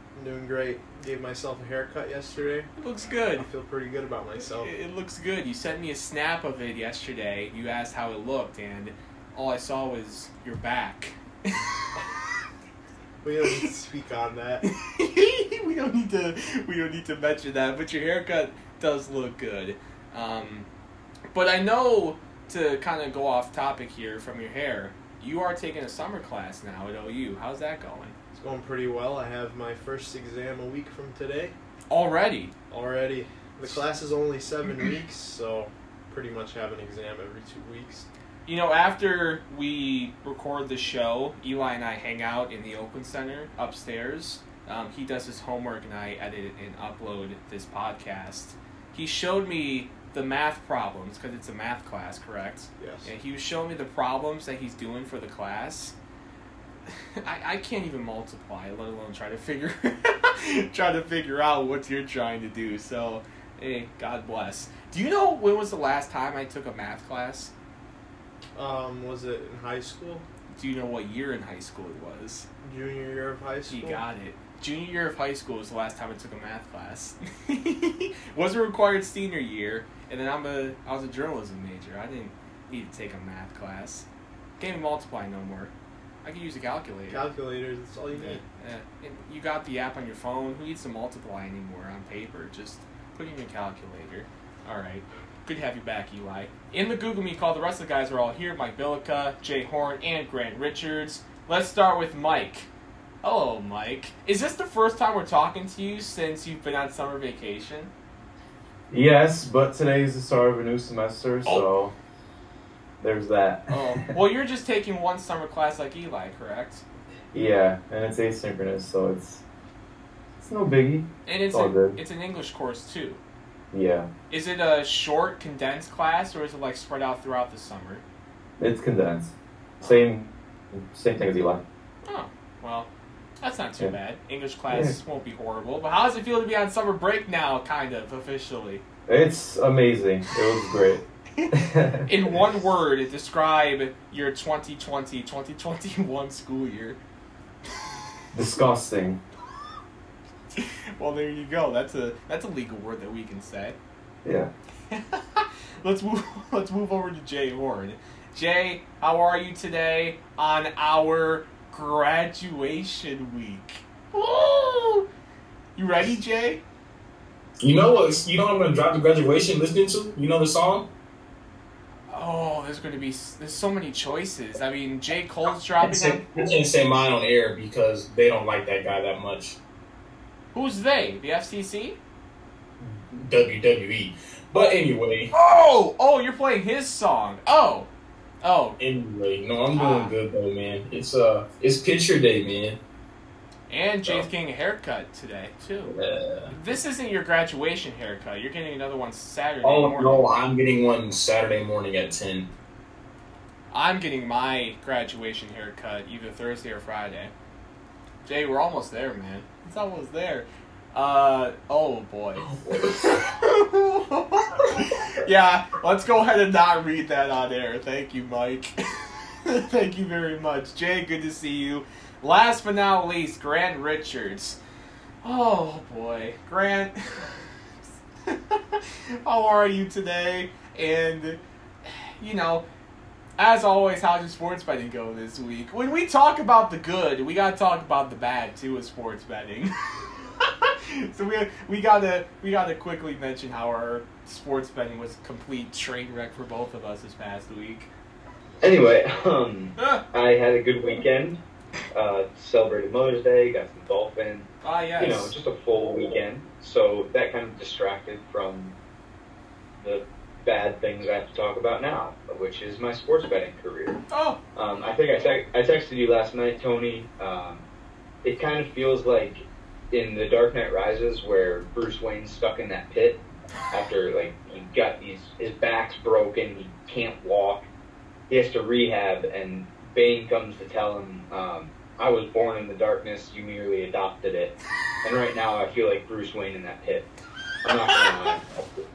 I'm doing great. Gave myself a haircut yesterday. It looks good. I feel pretty good about myself. It, it looks good. You sent me a snap of it yesterday. You asked how it looked, and all I saw was your back. We don't need to speak on that. we don't need to. We don't need to mention that. But your haircut does look good. Um, but I know to kind of go off topic here from your hair. You are taking a summer class now at OU. How's that going? Going pretty well. I have my first exam a week from today Already. already. The class is only seven weeks, so pretty much have an exam every two weeks. You know, after we record the show, Eli and I hang out in the Open Center upstairs. Um, he does his homework, and I edit and upload this podcast. He showed me the math problems because it's a math class, correct? Yes. And he was showing me the problems that he's doing for the class. I, I can't even multiply, let alone try to figure try to figure out what you're trying to do. So, hey, God bless. Do you know when was the last time I took a math class? Um, was it in high school? Do you know what year in high school it was? Junior year of high school? You got it. Junior year of high school was the last time I took a math class. Wasn't required senior year, and then I'm a I was a journalism major. I didn't need to take a math class. Can't even multiply no more. I could use a calculator. Calculators, that's all you need. yeah. And you got the app on your phone. Who needs to multiply anymore on paper? Just put in your calculator. All right. Good to have you back, Eli. In the Google Meet call, the rest of the guys are all here. Mike Billica, Jay Horn, and Grant Richards. Let's start with Mike. Hello, Mike. Is this the first time we're talking to you since you've been on summer vacation? Yes, but today is the start of a new semester, so oh. There's that. Oh, well, you're just taking one summer class like Eli, correct? yeah, and it's asynchronous, so it's it's no biggie. And it's All a, good. it's an English course too. Yeah, Is it a short, condensed class, or is it like spread out throughout the summer? it's condensed. Same same thing as Eli. Oh, well, that's not too Yeah. bad. English class won't be horrible. But how does it feel to be on summer break now, kind of, officially? It's amazing. It was great. In one word, describe your 2020 2021 school year. Disgusting. Well, there you go. That's a that's a legal word that we can say. Yeah. let's move let's move over to Jay Horn. Jay, how are you today on our graduation week? Woo! You ready, Jay? You know what? You know what I'm gonna drop the graduation listening to? You know the song? Oh, there's going to be there's so many choices. I mean, J Cole's I dropping. can't, them. I can't say mine on air because they don't like that guy that much. Who's they? The FCC? WWE. But anyway, Oh, oh, you're playing his song. Oh, oh, anyway, no, I'm doing Ah. good though, man. It's uh, it's picture day, man. And Jay's Oh. getting a haircut today too. Uh, This isn't your graduation haircut. You're getting another one Saturday oh morning. no, I'm getting one Saturday morning at ten. I'm getting my graduation haircut either Thursday or Friday. Jay, we're almost there, man. It's almost there. Uh oh boy. yeah, let's go ahead and not read that on air. Thank you, Mike. Thank you very much. Jay, good to see you. Last but not least, Grant Richards. Oh boy. Grant How are you today? And you know, as always, how's your sports betting go this week? When we talk about the good, we gotta talk about the bad too with sports betting. so we we gotta we gotta quickly mention how our sports betting was a complete train wreck for both of us this past week. Anyway, um, I had a good weekend. Uh, celebrated Mother's Day, got some golf in. ah, yes. You know, just a full weekend. So that kind of distracted from the bad things I have to talk about now, which is my sports betting career. oh, Um, I think I, te- I texted you last night, Tony. Um, it kind of feels like in The Dark Knight Rises, where Bruce Wayne's stuck in that pit after like he got these his back's broken, he can't walk, he has to rehab, and Bane comes to tell him, um, "I was born in the darkness. You merely adopted it." And right now, I feel like Bruce Wayne in that pit. I'm not gonna